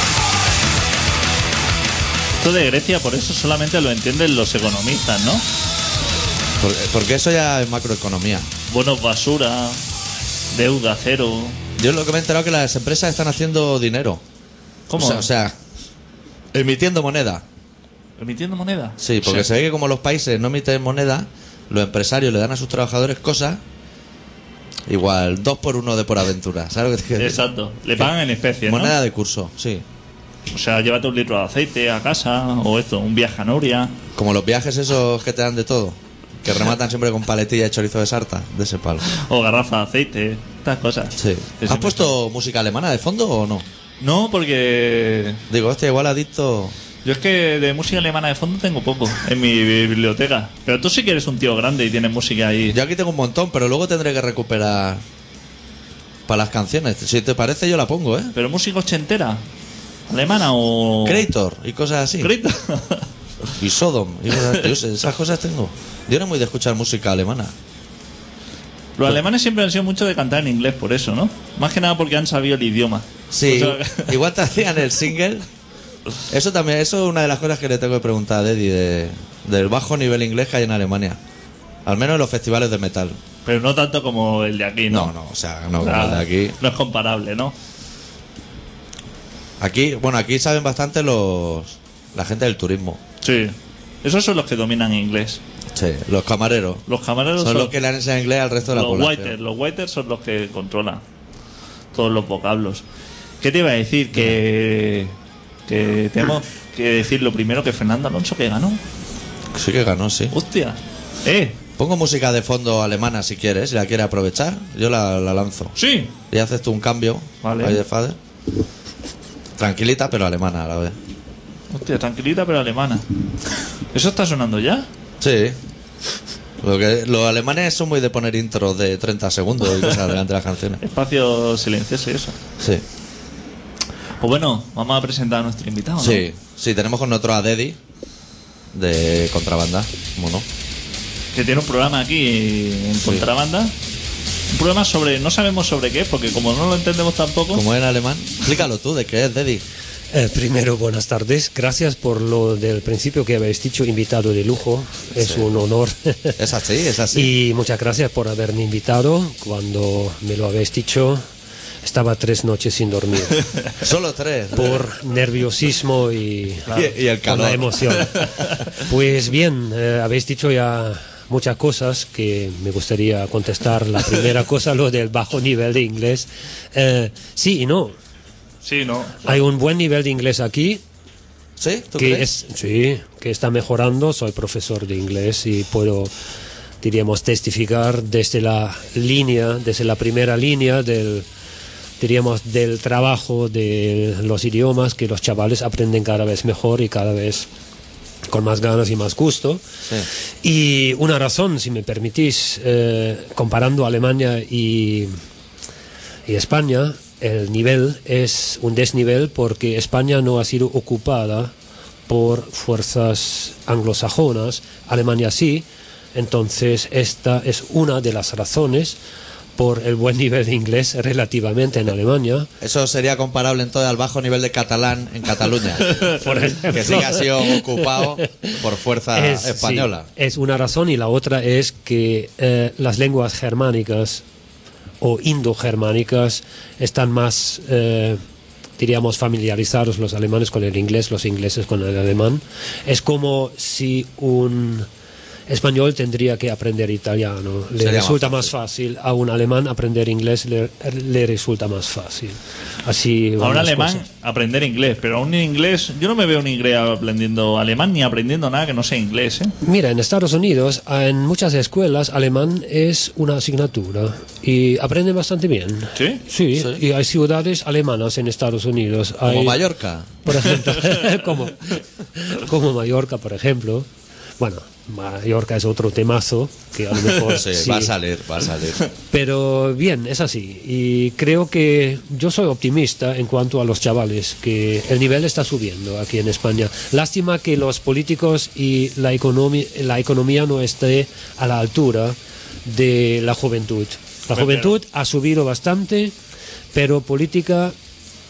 Esto de Grecia, por eso solamente lo entienden los economistas, ¿no? Porque, porque eso ya es macroeconomía. Bonos basura, deuda cero. Yo lo que me he enterado es que las empresas están haciendo dinero. ¿Cómo? O sea, o sea, emitiendo moneda. ¿Emitiendo moneda? Sí, porque O se sea, ve que como los países no emiten moneda, los empresarios le dan a sus trabajadores cosas. Igual, dos por uno de por aventura. ¿Sabes lo que te quiero decir? Exacto, le pagan en especie, ¿no? Moneda de curso, sí. O sea, llévate un litro de aceite a casa o esto, un viaje a Nuria. Como los viajes esos que te dan de todo. Que rematan siempre con paletilla de chorizo de sarta, de ese palo. O garrafa de aceite, estas cosas. Sí. Que se ¿Has puesto música alemana de fondo o no? me- No, porque Digo, hostia, igual adicto. Yo es que de música alemana de fondo tengo poco en mi biblioteca. Pero tú sí que eres un tío grande y tienes música ahí. Yo aquí tengo un montón, pero luego tendré que recuperar para las canciones. Si te parece, yo la pongo, ¿eh? Pero música ochentera, alemana o. Creator y cosas así. Crédito. Y Sodom. y cosas así. Yo sé, esas cosas tengo. Yo no muy de escuchar música alemana. Los alemanes siempre han sido mucho de cantar en inglés, por eso, ¿no? Más que nada porque han sabido el idioma. Sí, O sea, igual te hacían el single. Eso también, eso es una de las cosas que le tengo que preguntar a Deddy de- del bajo nivel inglés que hay en Alemania. Al menos en los festivales de metal. pero no tanto como el de aquí, ¿no? No, no, o sea, no, O como sea, el de aquí. No es comparable, ¿no? Aquí, bueno, aquí saben bastante los la gente del turismo. Sí. Esos son los que dominan inglés. Sí, los camareros. Los camareros Son, los que le han enseñado inglés al resto de la los población. waiters, los waiters son los que controlan todos los vocablos. ¿Qué te iba a decir? Que, que tenemos que decir lo primero que Fernando Alonso que ganó. Sí que ganó, sí. Hostia. Eh, Pongo música de fondo alemana si quieres, si la quieres aprovechar. Yo la, la lanzo. sí. Y haces tú un cambio. Vale. ahí de Fader. Tranquilita pero alemana a la vez. Hostia, tranquilita pero alemana. ¿Eso está sonando ya? Sí. Lo que, los alemanes son muy de poner intros de 30 segundos y cosas delante de las canciones. Espacio silencioso y eso. Sí. Pues bueno, vamos a presentar a nuestro invitado, Ah, ¿no? Sí. Sí, tenemos con nosotros a Deddy de contrabanda. ¿Cómo no? Que tiene un programa aquí en contrabanda. Un programa sobre. No sabemos sobre qué, porque como no lo entendemos Oh. tampoco. ¿Cómo es en alemán? Explícalo tú de qué es Deddy. Eh, primero, buenas tardes. Gracias por lo del principio que habéis dicho, invitado de lujo. Es un honor. Es así, es así. Y muchas gracias por haberme invitado. Cuando me lo habéis dicho, estaba tres noches sin dormir Solo tres. por nerviosismo y, Y- y el con calor. la emoción. Pues bien, eh, habéis dicho ya muchas cosas que me gustaría contestar. La primera cosa, lo del bajo nivel de inglés. Eh, sí y no. Sí, no. Hay un buen nivel de inglés aquí, ¿Sí? ¿Tú que crees? es sí que está mejorando soy profesor de inglés y puedo diríamos testificar desde la línea desde la primera línea del diríamos del trabajo de los idiomas que los chavales aprenden cada vez mejor y cada vez con más ganas y más gusto y una razón si me permitís eh, comparando Alemania y y España el nivel es un desnivel porque España no ha sido ocupada por fuerzas anglosajonas, Alemania sí, entonces esta es una de las razones por el buen nivel de inglés relativamente en Alemania. Eso sería comparable entonces al bajo nivel de catalán en Cataluña. Por ejemplo. que sí que ha sido ocupado por fuerza Es- sí, española. es una razón y la otra es que eh, las lenguas germánicas o indogermánicas están más, eh, diríamos, familiarizados los alemanes con el inglés, los ingleses con el alemán. Es como si un español tendría que aprender italiano. Le Sería más resulta más fácil. A un alemán aprender inglés le, le resulta más fácil. Así van A un las alemán cosas. aprender inglés, pero a un inglés. Yo no me veo un inglés aprendiendo alemán ni aprendiendo nada que no sea inglés, ¿eh? Mira, en Estados Unidos, en muchas escuelas, alemán es una asignatura y aprenden bastante bien. ¿Sí? Sí, Sí. y hay ciudades alemanas en Estados Unidos. Como Hay- Mallorca. Por ejemplo, como, como Mallorca, por ejemplo. Bueno, Mallorca es otro temazo que a lo mejor Sí, sí. va Pues, eh, a salir, va a salir. Pero bien, es así. Y creo que yo soy optimista en cuanto a los chavales, que el nivel está subiendo aquí en España. Lástima que los políticos y la, economi- la economía no esté a la altura de la juventud. La Bueno, juventud ha subido bastante, pero política